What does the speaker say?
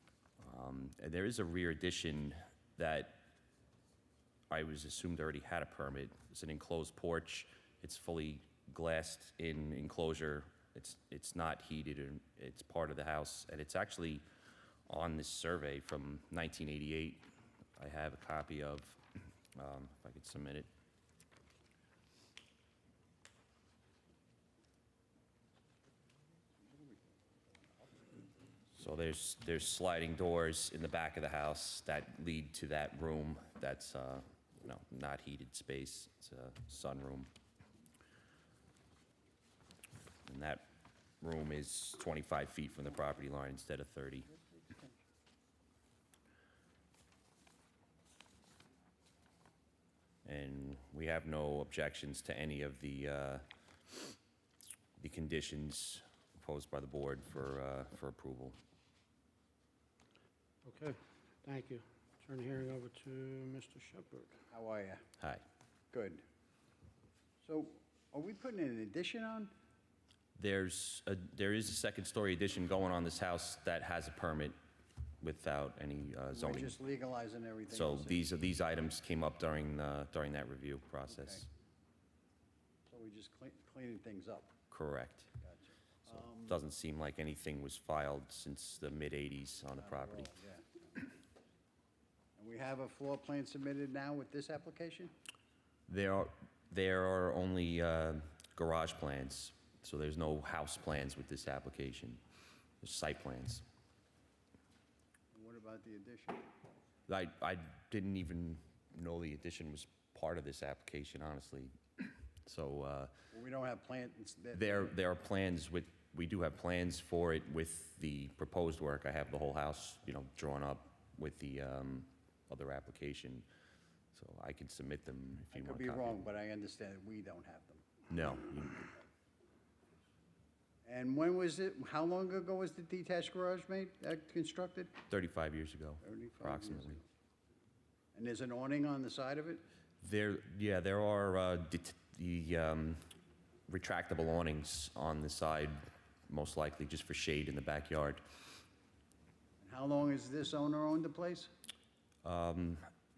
Um, And there is a rear addition that I was assumed already had a permit. It's an enclosed porch. It's fully glassed in enclosure. It's, it's not heated and it's part of the house. And it's actually on this survey from 1988. I have a copy of, um, if I could submit it. So there's, there's sliding doors in the back of the house that lead to that room that's, uh, you know, not heated space, it's a sunroom. And that room is 25 feet from the property line instead of 30. And we have no objections to any of the, uh, the conditions proposed by the board for, uh, for approval. Okay, thank you. Turn the hearing over to Mr. Shepherd. How are you? Hi. Good. So are we putting an addition on? There's, a- there is a second-story addition going on this house that has a permit without any uh, We're zoning. just legalizing everything? So else? these, these items came up during, the- during that review process. Okay. So we're just cle- cleaning things up? Correct. Gotcha. So Um, it Doesn't seem like anything was filed since the mid-'80s on the property. Overall, Oh, yeah. And we have a floor plan submitted now with this application? There are, there are only uh, garage plans, so there's no house plans with this application, There's site plans. And What about the addition? I, I didn't even know the addition was part of this application, honestly. So uh, Well, We don't have plans that... there, there are plans with, we do have plans for it with the proposed work. I have the whole house, you know, drawn up with the um, other application. So I can submit them if I you could want be to copy. wrong, but I understand that we don't have them. No. you- And when was it, how long ago was the detached garage made, uh, constructed? 35 years ago, 35 years approximately. ago. And there's an awning on the side of it? There, yeah, there are uh, det- the um, retractable awnings on the side, most likely just for shade in the backyard. And How long has this owner owned the place?